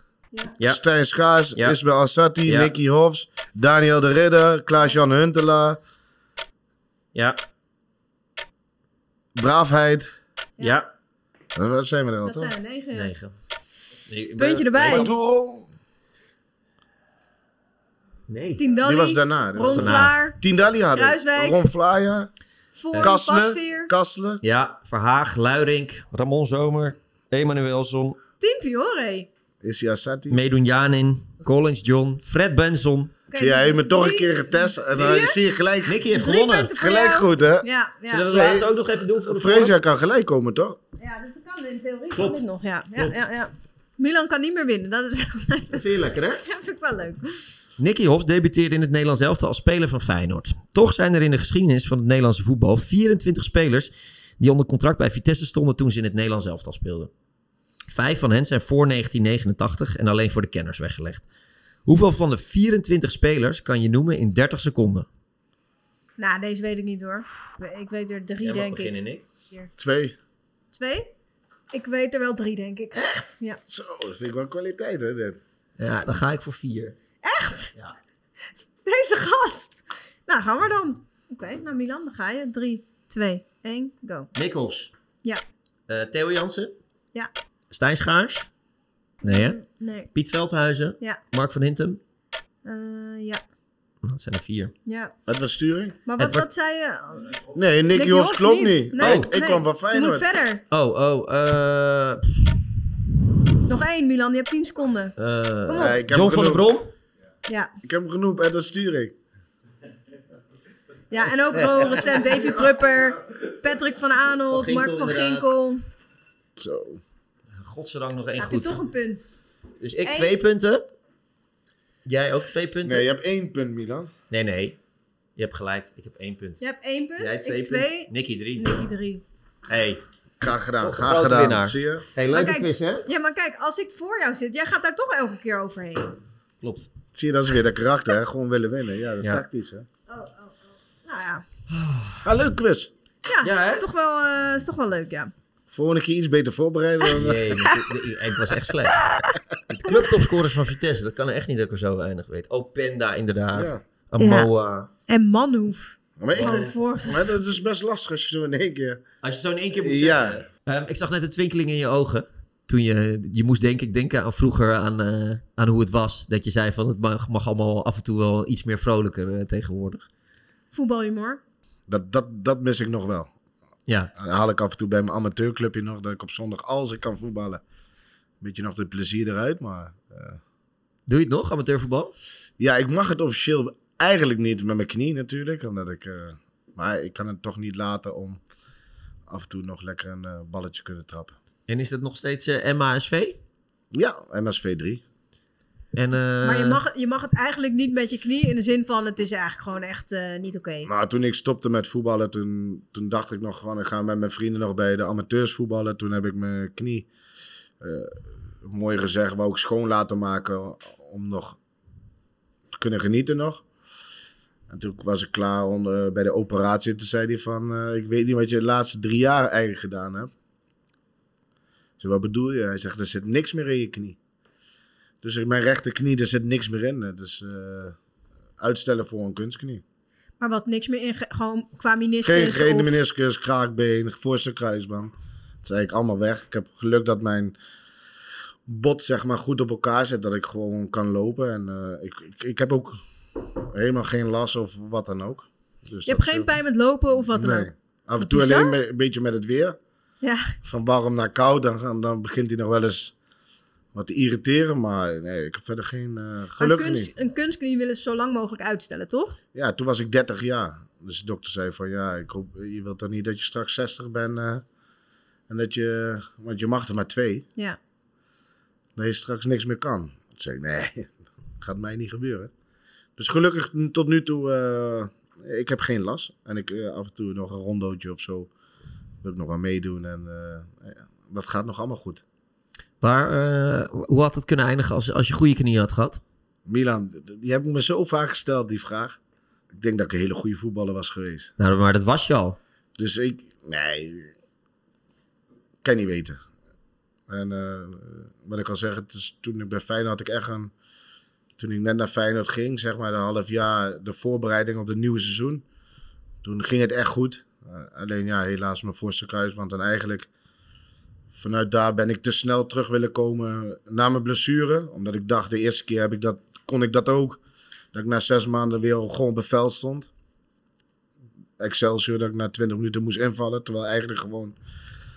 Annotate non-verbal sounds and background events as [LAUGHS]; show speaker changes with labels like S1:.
S1: ja.
S2: Stijn Schaars,
S1: Ja.
S2: Ismail Assati,
S1: Ja.
S2: Nicky Hofs, Daniel de Ridder, Klaas-Jan Huntelaar,
S1: Ja,
S2: Braafheid.
S1: ja.
S2: Eh, Wat zijn we er al,
S3: Dat
S2: toch?
S3: zijn er 9.
S1: 9.
S3: Puntje erbij.
S2: Maduro,
S1: Nee.
S2: die
S3: Tindalli,
S2: was daarna. die was
S3: Ron
S2: daarna.
S3: Vlaar,
S2: Tindalli hadden
S3: Kruiswijk.
S2: we. Ron Vlaar,
S3: Voor,
S2: Kastelen,
S3: Pasveer.
S2: Kastelen.
S1: Ja, Verhaag, Luirink, Ramon Zomer, Emanuelson,
S3: Team Piore.
S2: Issi Assati.
S1: Medunjanin, Collins John, Fred Benson.
S2: Zie jij hebt me toch een keer getest en
S3: dus
S2: dan
S3: Zie je?
S2: zie je gelijk,
S1: Nicky heeft
S3: Drie
S1: gewonnen.
S3: punten voor
S2: gelijk
S3: jou.
S2: goed, hè?
S3: Ja,
S1: Zullen we
S3: ja.
S1: dat laatste ook nog even doen voor de volgende?
S2: Freesia kan gelijk komen, toch?
S3: ja, dat kan in theorie. kan
S1: Klopt.
S3: dit nog, ja. Ja,
S1: Klopt.
S3: ja, ja. Milan kan niet meer winnen. Dat, is, [LAUGHS]
S1: Dat vind je lekker, hè?
S3: dat vind ik wel leuk.
S1: Nicky Hofs debuteerde in het Nederlands elftal als speler van Feyenoord. Toch zijn er in de geschiedenis van het Nederlandse voetbal 24 spelers die onder contract bij Vitesse stonden toen ze in het Nederlands elftal speelden. Vijf van hen zijn voor 1989 en alleen voor de kenners weggelegd. Hoeveel van de 24 spelers kan je noemen in 30 seconden?
S3: Nou, deze weet ik niet hoor. Ik weet er drie, denk ik.
S2: Twee.
S3: Twee? Ik weet er wel drie, denk ik. Echt? Ja.
S2: Zo, dat vind ik wel kwaliteit, hè? Dit.
S1: Ja, dan ga ik voor vier.
S3: [LAUGHS] Deze gast. Nou, gaan we dan. Oké, nou Milan, dan ga je. 3, 2, 1, go.
S1: Nick Hofs.
S3: Ja.
S1: Eh, Theo Jansen.
S3: Ja.
S1: Stijn Schaars. Nee, hè?
S3: Nee.
S1: Piet Veldhuizen.
S3: Ja.
S1: Mark van Hintem.
S3: Eh, ja.
S1: Dat zijn er vier.
S3: Ja.
S2: Wat was sturing?
S3: Maar wat,
S1: Edward-
S3: wat zei je?
S2: Nee, Nicky
S3: Nicky
S2: Hofs
S3: Hofs
S2: klopt niet.
S3: Nee,
S2: Oh, ik
S3: nee.
S2: kwam van
S3: Je moet
S2: Feyenoord.
S3: verder.
S1: Oh, oh. eh,
S3: Nog één, Milan. Je hebt 10 seconden.
S1: eh,
S3: Kom op.
S2: Ja, ik heb
S1: John
S2: hem
S1: van der
S2: genoemd.
S1: Brom.
S3: Ja.
S2: Ik heb hem genoemd en dat stuur ik.
S3: ja, en ook gewoon recent Davy Prupper, Patrick van
S1: Van
S3: Aanholt,
S1: Ginkel,
S3: Mark van
S1: inderdaad.
S3: Ginkel.
S2: Zo.
S1: Godzijdank nog één
S3: Heb je
S1: goed.
S3: toch een punt?
S1: Dus ik
S3: Eén.
S1: twee punten. Jij ook twee punten?
S2: Nee, je hebt één punt, Milan.
S1: nee, nee. Je hebt gelijk. Ik heb één punt.
S3: Je hebt één punt,
S1: Jij twee
S3: ik
S1: punten.
S3: twee,
S1: Nicky drie.
S3: Nicky drie.
S1: Hey.
S2: Graag gedaan,
S1: Toch een
S2: graag
S1: Oh, grote
S2: gedaan.
S1: winnaar.
S2: Zie je?
S4: Hey,
S3: Maar
S4: leuke
S3: kijk-
S4: quiz, hè?
S3: Ja, maar kijk, als ik voor jou zit, jij gaat daar toch elke keer overheen.
S1: Klopt.
S2: Zie je, dat is weer dat karakter, hè? Gewoon willen winnen. Ja, dat is
S1: Ja.
S2: tactisch, hè?
S3: Oh, oh, oh. Nou ja,
S2: Ah, leuk quiz.
S3: ja,
S1: Ja, hè?
S3: is, toch wel, eh, is toch wel leuk, ja.
S2: Volgende keer iets beter voorbereiden. Dan, eh,
S1: Nee, ik was echt slecht. De clubtopscorers van Vitesse, dat kan echt niet dat ik er zo weinig weet. Oh, Penda inderdaad.
S2: Ja.
S1: Amoa.
S3: En Manhoef.
S2: maar, ik-
S3: Gewoon voor.
S2: maar dat is best lastig als je zo in één keer...
S1: Als je het zo in één keer moet
S2: Ja.
S1: zeggen. Ehm, ik zag net een twinkeling in je ogen. Toen je, je moest denk ik denken aan vroeger aan, eh, aan hoe het was. Dat je zei van het mag, mag allemaal af en toe wel iets meer vrolijker eh, tegenwoordig.
S3: Voetbalhumor.
S2: Dat, dat, dat mis ik nog wel.
S1: Ja,
S2: Dan haal ik af en toe bij mijn amateurclubje nog dat ik op zondag, als ik kan voetballen, een beetje nog de plezier eruit. Maar
S1: doe je het nog, amateurvoetbal?
S2: ja, ik mag het officieel eigenlijk niet met mijn knie natuurlijk. Omdat ik, eh, maar ik kan het toch niet laten om af en toe nog lekker een eh, balletje kunnen trappen.
S1: En is dat nog steeds eh, MASV?
S2: Ja, MSV 3.
S1: En, eh,
S3: Maar je mag, je mag het eigenlijk niet met je knie in de zin van het is eigenlijk gewoon echt eh, niet oké.
S2: Nou, toen ik stopte met voetballen, toen, toen dacht ik nog van, ik ga met mijn vrienden nog bij de amateurs voetballen. Toen heb ik mijn knie, eh mooi gezegd, wou ik schoon laten maken om nog te kunnen genieten nog. En toen was ik klaar om eh, bij de operatie. Toen zei hij van, eh, ik weet niet wat je de laatste drie jaar eigenlijk gedaan hebt. Ik zei, wat bedoel je? Hij zegt, er zit niks meer in je knie. Dus in mijn rechterknie, er zit niks meer in. Het is eh, uitstellen voor een kunstknie.
S3: Maar wat niks meer in, gewoon qua meniscus.
S2: Geen, geen
S3: of-
S2: meniscus, kraakbeen, voorste kruisband. Dat is eigenlijk allemaal weg. Ik heb geluk dat mijn bot zeg maar goed op elkaar zit. Dat ik gewoon kan lopen. En eh, ik, ik, ik heb ook helemaal geen last of wat dan ook. Dus
S3: Je hebt geen pijn met lopen of wat dan ook.
S2: Af en toe
S3: Bizar.
S2: alleen me- een beetje met het weer.
S3: Ja.
S2: Van warm naar koud. Dan, gaan- dan begint hij nog wel eens wat te irriteren. Maar nee, ik heb verder geen eh
S3: Maar
S2: gelukkig niet.
S3: kunst, een kunstknie willen ze zo lang mogelijk uitstellen, toch?
S2: Ja, toen was ik 30 jaar. Dus de dokter zei van ja, ik hoop, je wilt dan niet dat je straks 60 bent. eh, en dat je, want je mag er maar twee.
S3: Ja.
S2: Dat je straks niks meer kan. Toen zei ik nee, [LAUGHS] gaat mij niet gebeuren. Dus gelukkig n- tot nu toe, eh, ik heb geen last. En ik eh, af en toe nog een rondootje of zo. Wil ik nog aan meedoen. En eh, ja, dat gaat nog allemaal goed.
S1: Waar, eh, hoe had het kunnen eindigen als, als je goede knie had gehad?
S2: Milan, d- d- je hebt me zo vaak gesteld die vraag. Ik denk dat ik een hele goede voetballer was geweest.
S1: Nou, maar dat was je al.
S2: Dus ik, nee, kan niet weten. En eh, wat ik al zeg, het is, toen ik bij Feyenoord had ik echt een, toen ik net naar Feyenoord ging, zeg maar een half jaar de voorbereiding op het nieuwe seizoen. Toen ging het echt goed. Eh, alleen ja, helaas mijn voorste kruisband. En eigenlijk vanuit daar ben ik te snel terug willen komen na mijn blessure. Omdat ik dacht, de eerste keer heb ik dat, kon ik dat ook. Dat ik na zes maanden weer gewoon op het veld stond. Excelsior dat ik na 20 minuten moest invallen. Terwijl eigenlijk gewoon